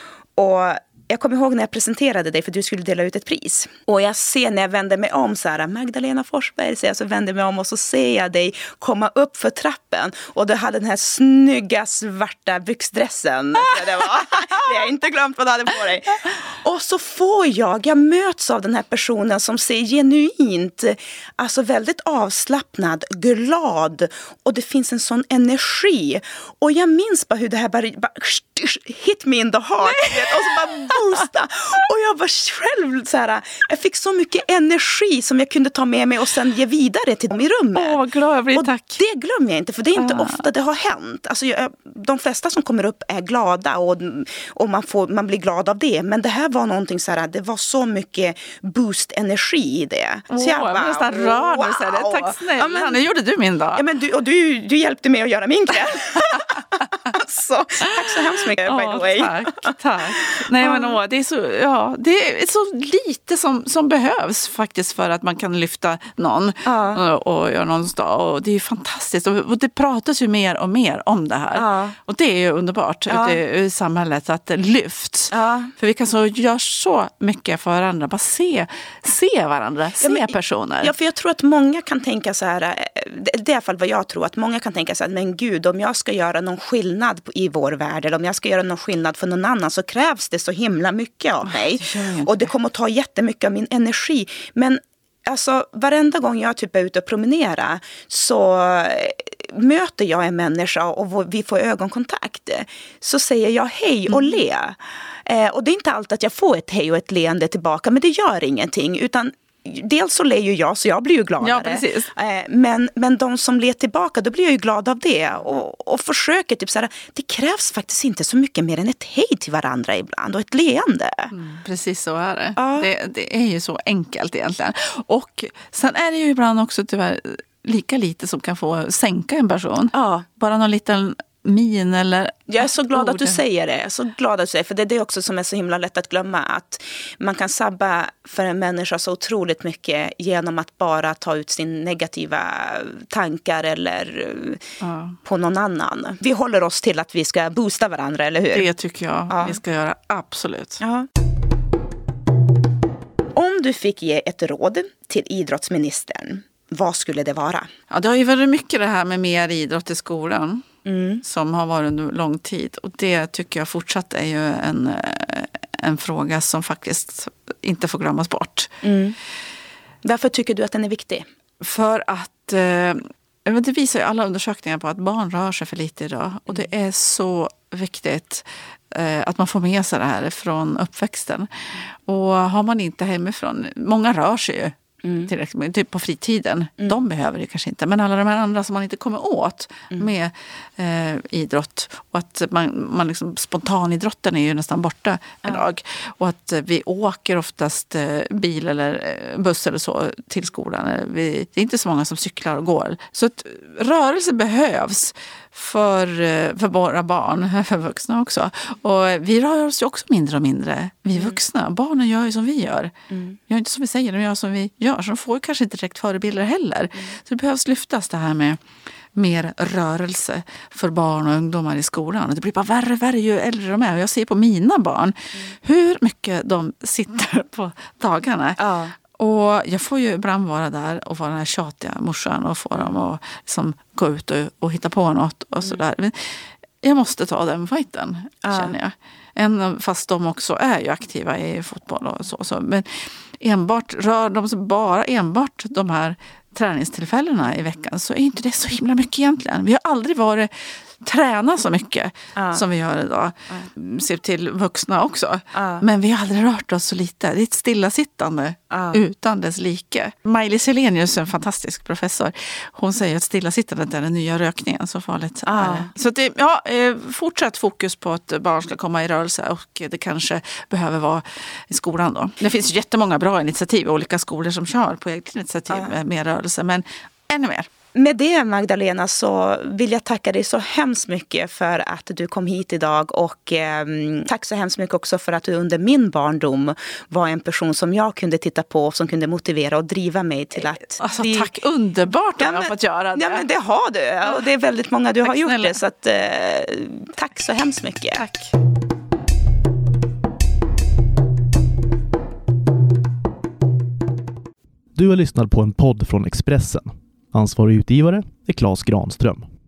Och jag kommer ihåg när jag presenterade dig för du skulle dela ut ett pris. Och jag ser när jag vänder mig om så här, Magdalena Forsberg, så jag så vänder mig om och så ser jag dig komma upp för trappen. Och du hade den här snygga svarta byxdressen. Det var. Jag har inte glömt vad du hade på dig. Och så får jag, jag möts av den här personen som ser genuint, alltså väldigt avslappnad, glad. Och det finns en sån energi. Och jag minns bara hur det här bara, bara hit me in the heart. Och så bara boosta. Och jag var själv så här, jag fick så mycket energi som jag kunde ta med mig och sen ge vidare till dem i rummet. Åh, glad jag blir, och tack. Det glömmer jag inte, för det är inte ah. ofta det har hänt. Alltså, jag, de flesta som kommer upp är glada och, och man, får, man blir glad av det. Men det här var någonting så här, det var så mycket boost-energi i det. Så oh, jag bara, jag nästan rörd wow. Tack snälla, ja, men, nu gjorde du min dag. Ja, men du, och du, du hjälpte mig att göra min kväll. så, tack så hemskt mycket, oh, by the way. Tack, tack. Nej, men, åh, det, är så, ja, det är så lite som, som behövs faktiskt för att man kan lyfta någon ja. och, och göra någons dag. Och det är fantastiskt. Och, och, det pratas ju mer och mer om det här. Ja. Och det är ju underbart ja. ute i, samhället att det lyfts. För vi kan så, göra så mycket för varandra. Bara se, se varandra, se men, personer. Ja, för jag tror att många kan tänka så här, eh, det är i alla fall vad jag tror, att många kan tänka så här, men gud, om jag ska göra någon skillnad i vår värld eller om jag ska göra någon skillnad för någon annan så krävs det så himla mycket av mig. Och det kommer att ta jättemycket av min energi. Men alltså, varenda gång jag typ är ute och promenerar så eh, möter jag en människa och vi får ögonkontakt. Så säger jag hej och mm. le. Eh, och det är inte alltid att jag får ett hej och ett leende tillbaka, men det gör ingenting. Utan dels så ler ju jag så jag blir ju gladare. Ja, precis. Eh, men, men de som ler tillbaka då blir jag ju glad av det. Och, och försöker typ så här, det krävs faktiskt inte så mycket mer än ett hej till varandra ibland och ett leende. Mm, precis så är det. Ja. det. Det är ju så enkelt egentligen. Och sen är det ju ibland också tyvärr lika lite som kan få sänka en person. Ja. Bara någon liten min eller Jag är så glad ord. att du säger det. Så glad att du säger, för det är det också som är så himla lätt att glömma. Att man kan sabba för en människa så otroligt mycket genom att bara ta ut sin negativa tankar eller ja. på någon annan. Vi håller oss till att vi ska boosta varandra, eller hur? Det tycker jag ja. vi ska göra, absolut. Ja. Om du fick ge ett råd till idrottsministern vad skulle det vara? Ja, det har ju varit mycket det här med mer idrott i skolan. Mm. som har varit under lång tid. Och det tycker jag fortsatt är ju en, eh, en fråga som faktiskt inte får glömmas bort. Mm. Varför tycker du att den är viktig? För att eh, det visar ju alla undersökningar på att barn rör sig för lite idag. Och det är så viktigt eh, att man får med sig det här från uppväxten. Och har man inte hemifrån, många rör sig ju Mm. Tillräckligt typ på fritiden. Mm. De behöver det kanske inte. Men alla de här andra som man inte kommer åt mm. med eh, idrott. Och att man, man liksom, spontanidrotten är ju nästan borta ja. idag. Och att eh, vi åker oftast eh, bil eller eh, buss eller så till skolan. Vi, det är inte så många som cyklar och går. Så att rörelse behövs för, eh, för våra barn, för vuxna också. Och vi rör oss ju också mindre och mindre, vi mm. vuxna. Barnen gör ju som vi gör. Mm. Gör inte som vi säger, de gör som vi gör. Så de får ju kanske inte direkt förebilder heller. Mm. Så det behövs lyftas det här med mer rörelse för barn och ungdomar i skolan. Det blir bara värre och värre ju äldre de är. Och jag ser på mina barn mm. hur mycket de sitter på dagarna. Ja. Och jag får ju ibland vara där och vara den här tjatiga morsan och få dem att liksom gå ut och, och hitta på något och mm. sådär. Men jag måste ta den fighten, ja. känner jag. Än, fast de också är ju aktiva i fotboll och så. så. Men enbart, rör de sig bara enbart de här träningstillfällena i veckan så är inte det så himla mycket egentligen. Vi har aldrig varit träna så mycket ja. som vi gör idag. Ja. Se till vuxna också. Ja. Men vi har aldrig rört oss så lite. Det är ett stillasittande utan dess like. Maj-Lis Helenius, en fantastisk professor, hon säger att stillasittandet är den nya rökningen. Så farligt är det. Så det, ja, eh, fortsatt fokus på att barn ska komma i rörelse och det kanske behöver vara i skolan då. Det finns jättemånga bra initiativ, olika skolor som kör på eget initiativ med rörelse. Men ännu mer med det Magdalena så vill jag tacka dig så hemskt mycket för att du kom hit idag och eh, tack så hemskt mycket också för att du under min barndom var en person som jag kunde titta på som kunde motivera och driva mig till att... Alltså, det... Tack, underbart att ja, jag har fått göra det. Ja men det har du och det är väldigt många du tack, har gjort snälla. det så att, eh, tack så hemskt mycket. Tack. Du har lyssnat på en podd från Expressen. Ansvarig utgivare är Klas Granström.